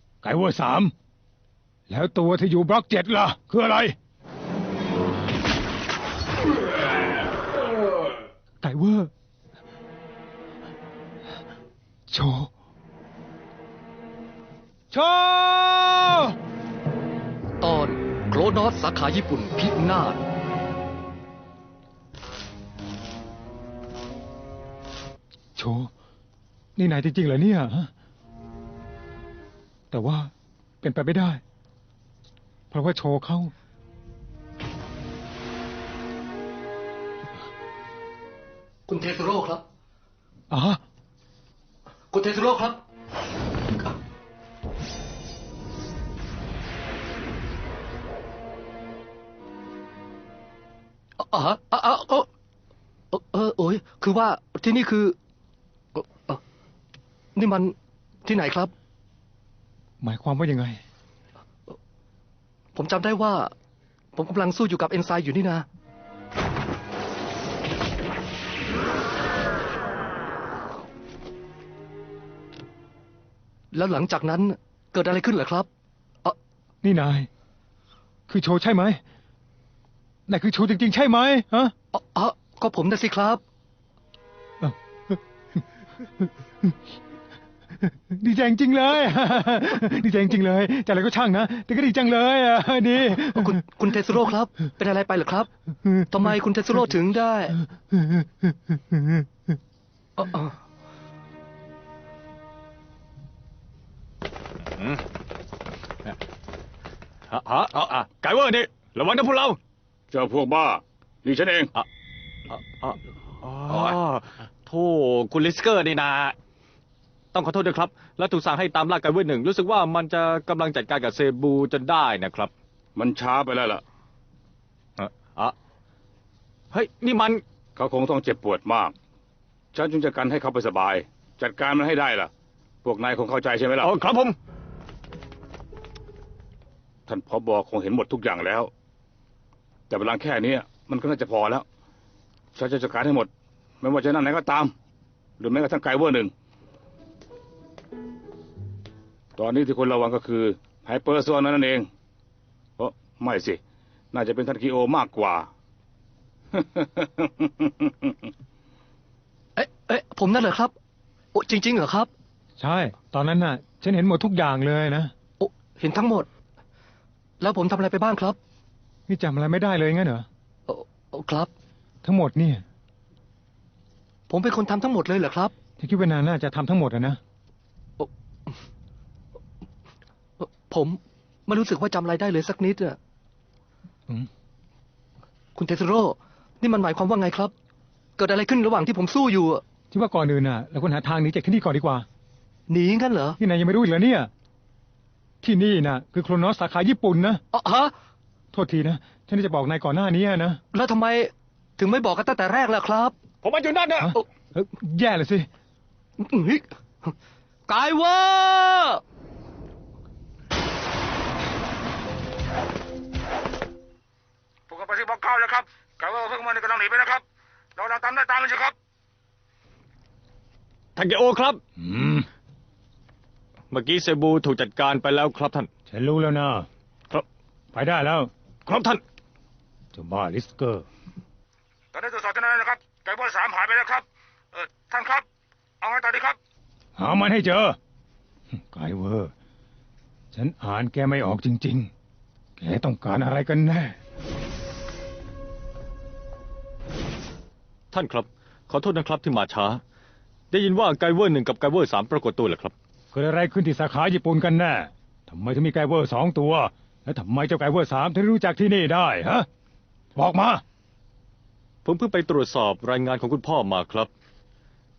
ไกเวอร์สามแล้วตัวที่อยู่บล็อกเจ็ดล่ะ คืออะไร ไกเวอร์ โชว์โชว์ตอนโครนอสสาขาญี่ปุ่นพินาศ โชว์นี่นายจริงๆเหรอเนี่ยฮะแต่ว่าเป็นไปไม่ได้ เพราะว่าโชว์เขาคุณเทสโร่ครับ อ๋อ คุณเทสโร่ครับอ่าอ่าอ่าเออเออเออโอ้ยคือว่าที่นี่คือเอ่อเอ่อ นี่มันที่ไหนครับ หมายความว่ายังไง ผมจำได้ว่า ผมกำลังสู้อยู่กับเอนไซม์อยู่นี่นะ แล้วหลังจากนั้นเกิดอะไรขึ้นเหรอครับเอ่อนี่นาย คือโชว์ใช่ไหมนายคือโชว์จริง ๆ ใช่ไหมฮะเอ่อเอ่อก็ผมนะสิครับ ดีใจจริงๆเลย ดีใจจริงๆเลยแต่อะไรก็ช่างนะ แต่ก็ดีจังเลยอะดีคุณคุณเทสโร่ครับ เป็นอะไรไปเหรอครับทำไมคุณเทสโร่ถึงได้เอ่อเอ่ออะอะอะอะไกเวอร์นี่ระวังนะพวกเราเจ้าพวกบ้านี่ฉันเอง อะอะอะอ๋อโธ่คุณลิสเกอร์นี่นา ต้องขอโทษด้วยครับ แล้วถูกสั่งให้ตามล่าไกเวอร์หนึ่งรู้สึกว่ามันจะกำลังจัดการกับเซบูจนได้นะครับมันช้าไปแล้วล่ะอะอะเฮ้ยนี่มัน เขาคงต้องเจ็บปวดมาก ฉันจึงจะกันให้เขาไปสบาย จัดการมันให้ได้ล่ะ พวกนายคงเข้าใจใช่ไหมล่ะ เอาครับผม ท่านพอบอคงเห็นหมดทุกอย่างแล้ว แต่เวลาแค่นี้มันก็น่าจะพอแล้ว ฉันจะจัดการให้หมด ไม่ว่าจะนั่นไหนก็ตาม หรือแม้กระทั่งไกเวอร์หนึ่ง ตอนนี้ที่คนระวังก็คือไฮเปอร์โซนนั่นเองเออไม่สิ น่าจะเป็นท่านคิโอมากกว่า เอ๊ะเอ๊ะผมนั่นเหรอครับ โอ้จริง ๆ เหรอครับ ใช่ ตอนนั้นน่ะ ฉันเห็นหมดทุกอย่างเลยนะ โอ้เห็นทั้งหมด แล้วผมทำอะไรไปบ้างครับ นี่จำอะไรไม่ได้เลยงั้นเหรอ โอ้โอ้ครับ ทั้งหมดเนี่ย ผมเป็นคนทำทั้งหมดเลยเหรอครับ ฉันคิดว่านายน่าจะทำทั้งหมดอะนะ ผมไม่รู้สึกว่าจำอะไรได้เลยสักนิดอะอืมคุณเทสโร่นี่มันหมายความว่าไงครับ เกิดอะไรขึ้นระหว่างที่ผมสู้อยู่อะคิดว่าก่อนอื่นน่ะเราควรหาทางหนีจากที่นี่ก่อนดีกว่า หนีงั้นเหรอที่นายยังไม่รู้อีกเหรอเนี่ย ที่นี่น่ะ คือโครนอสสาขาญี่ปุ่นนะอ๋อฮะ โทษทีนะฉันจะบอกนายก่อนหน้านี้นะแล้วทำไมถึงไม่บอกกันตั้งแต่แรกล่ะครับ ผมมาอยู่นั่นนะฮะเอ้ยแย่เลยสิ อื้อหือกายเวอร์ พวกเราไปที่บล็อกเก้าแล้วครับไกเวอร์เพิ่งมาในกำลังหนีไปนะครับ เรากำลังตามได้ตามมันสิครับท่านเกโอครับอืมเมื่อกี้เซบูถูกจัดการไปแล้วครับท่าน ฉันรู้แล้วนะครับ ไปได้แล้ว ครับท่านเจ้าบ้าลิสเกอร์ ตอนนี้ตรวจสอบกันแล้วนะครับไกเวอร์สามหายไปแล้วครับ เออท่านครับ เอาไงต่อดีครับ หามันให้เจอไกเวอร์ ฉันอ่านแกไม่ออกจริง ๆ แกต้องการอะไรกันแน่ ท่านครับ ขอโทษนะครับที่มาช้า ได้ยินว่าไกเวอร์หนึ่งกับไกเวอร์สามปรากฏตัวเหรอครับ เกิดอะไรขึ้นที่สาขาญี่ปุ่นกันแน่ทำไมถึงมีไกเวอร์สองตัว และทำไมเจ้าไกเวอร์สามถึงรู้จักที่นี่ได้ฮะ บอกมา ผมเพิ่งไปตรวจสอบรายงานของคุณพ่อมาครับ